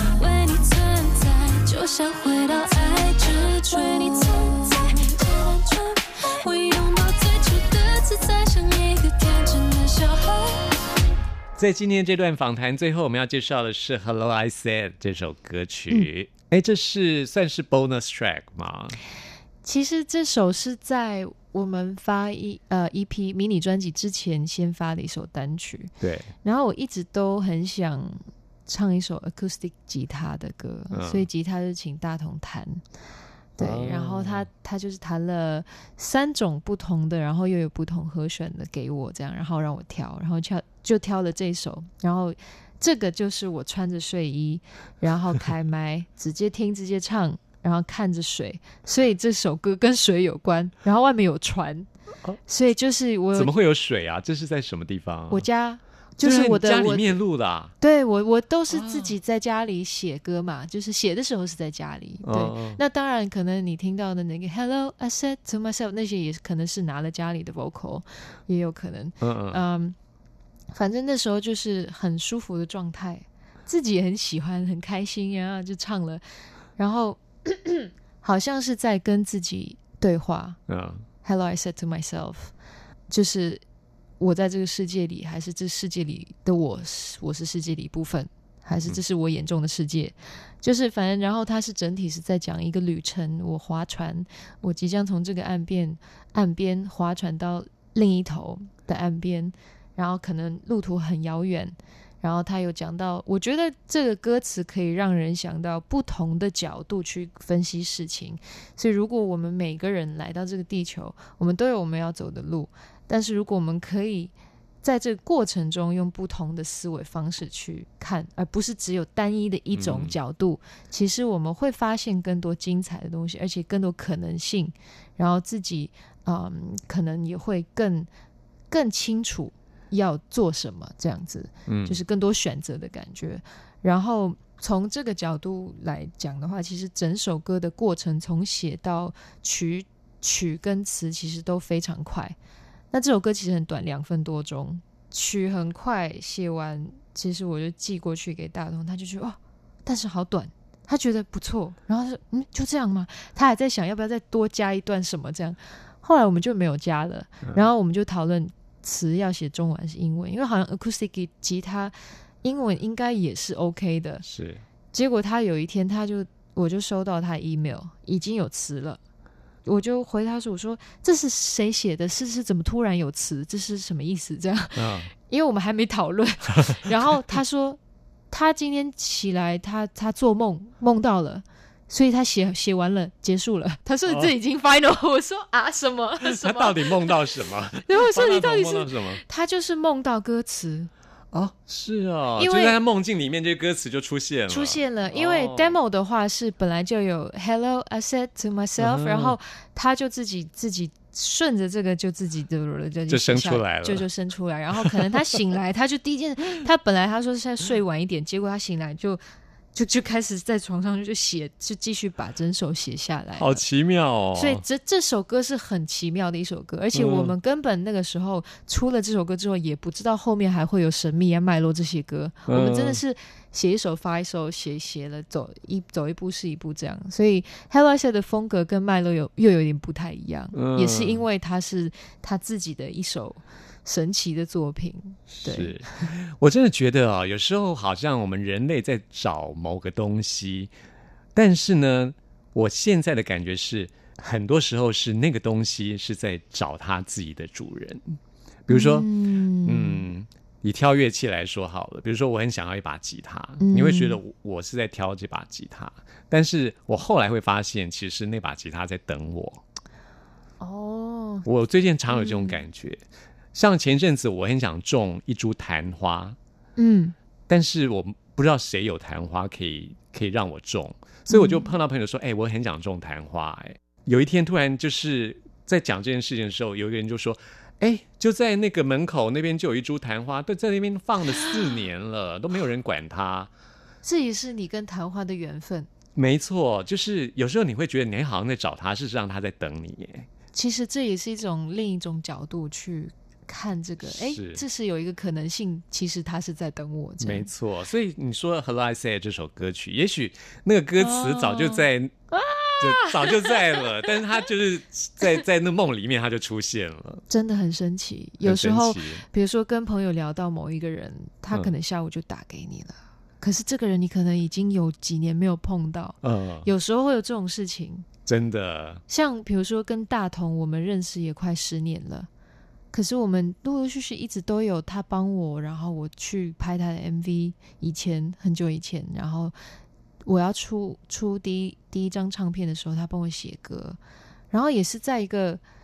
为你存在，就像回到爱之初。在今天这段访谈最后，我们要介绍的是《Hello I Said》这首歌曲。哎、这是算是 bonus track 吗？其实这首是在我们发一呃 EP 迷你专辑之前先发的一首单曲，对，然后我一直都很想唱一首 acoustic 吉他的歌，嗯所以吉他就请大同弹。对，哦然后他他就是弹了三种不同的，然后又有不同和弦的给我这样，然后让我挑，然后挑就挑了这首，然后这个就是我穿着睡衣，然后开麦直接听直接唱，然后看着水，所以这首歌跟水有关，然后外面有船，哦所以就是我怎么会有水啊？这是在什么地方？我家就是我的我家里面录的啊，对我我都是自己在家里写歌嘛，就是写的时候是在家里。对，哦那当然可能你听到的那个 Hello I said to myself 那些也可能是拿了家里的 vocal，也有可能。嗯嗯嗯，反正那时候就是很舒服的状态，自己也很喜欢，很开心呀，就唱了，然后 好像是在跟自己对话。嗯 Hello, I said to myself，就是我在这个世界里，还是这世界里的我是，我是世界里一部分，还是这是我眼中的世界？就是反正，然后它是整体是在讲一个旅程，我划船，我即将从这个岸边岸边划船到另一头的岸边，然后可能路途很遥远。然后他有讲到，我觉得这个歌词可以让人想到不同的角度去分析事情，所以，如果我们每个人来到这个地球，我们都有我们要走的路，但是如果我们可以在这个过程中用不同的思维方式去看，而不是只有单一的一种嗯角度，其实我们会发现更多精彩的东西，而且更多可能性，然后自己嗯，可能也会更更清楚要做什么，这样子。嗯，就是更多选择的感觉。然后从这个角度来讲的话，其实整首歌的过程从写到曲曲跟词其实都非常快。那这首歌其实很短，两分多钟，曲很快写完，其实我就寄过去给大同，他就觉得哦，但是好短。他觉得不错，然后他说：“嗯，就这样吗？”他还在想要不要再多加一段什么这样。后来我们就没有加了，然后我们就讨论词要写中文还是英文，因为好像 acoustic 吉他英文应该也是 OK 的。是结果他有一天他就我就收到他 email 已经有词了，我就回他说：“我说这是谁写的？是是怎么突然有词？这是什么意思？”这样，啊，因为我们还没讨论。然后他说他今天起来，他他做梦梦到了。所以他写写完了，结束了。他说哦这已经 final，我说啊什么什他？到底梦到什么？然后我说你到底是什么？他就是梦到歌词哦，是啊，因为就在他梦境里面，这个歌词就出现了，出现了，因为哦 demo 的话是本来就有 Hello I said to myself，、嗯然后他就自己自己顺着这个就自己的就就生出来了。就就生出来，然后可能他醒来，他就第一件，他本来他说是在睡晚一点，结果他醒来就就就开始在床上就写，就继续把整首写下来了。好奇妙哦。所以这这首歌是很奇妙的一首歌，而且嗯我们根本那个时候出了这首歌之后，也不知道后面还会有神秘啊、脉络这些歌。嗯我们真的是写一首发一首，写写了走一走一步是一步这样。所以 Hello I Said 的风格跟脉络有又有点不太一样，嗯也是因为它是他自己的一首神奇的作品。对，是我真的觉得啊、有时候好像我们人类在找某个东西，但是呢，我现在的感觉是，很多时候是那个东西是在找它自己的主人。比如说，嗯嗯，以挑乐器来说好了，比如说我很想要一把吉他，嗯你会觉得我我是在挑这把吉他，但是我后来会发现，其实那把吉他在等我。哦，我最近常有这种感觉，像前阵子我很想种一株昙花，嗯但是我不知道谁有昙花可以可以让我种，所以我就碰到朋友说：“哎、我很想种昙花。”哎，有一天突然就是在讲这件事情的时候，有一个人就说：“哎，就在那个门口那边就有一株昙花，都在那边放了四年了，都没有人管它。”这也是你跟昙花的缘分。没错，就是有时候你会觉得你好像在找他，事实上他在等你。耶，其实这也是一种另一种角度去看这个，哎是，这是有一个可能性，其实他是在等我。没错，所以你说《Hello I Say》这首歌曲，也许那个歌词早就在，就早就在了，但是他就是在在那梦里面他就出现了。真的很神奇。有时候比如说跟朋友聊到某一个人，他嗯可能下午就打给你了，可是这个人你可能已经有几年没有碰到，嗯，有时候会有这种事情。真的，像比如说跟大同，我们认识也快十年了，可是我们陆陆续续一直都有他帮我，然后我去拍他的 MV，以前很久以前，然后我要出出第一第一张唱片的时候，他帮我写歌，然后也是在一个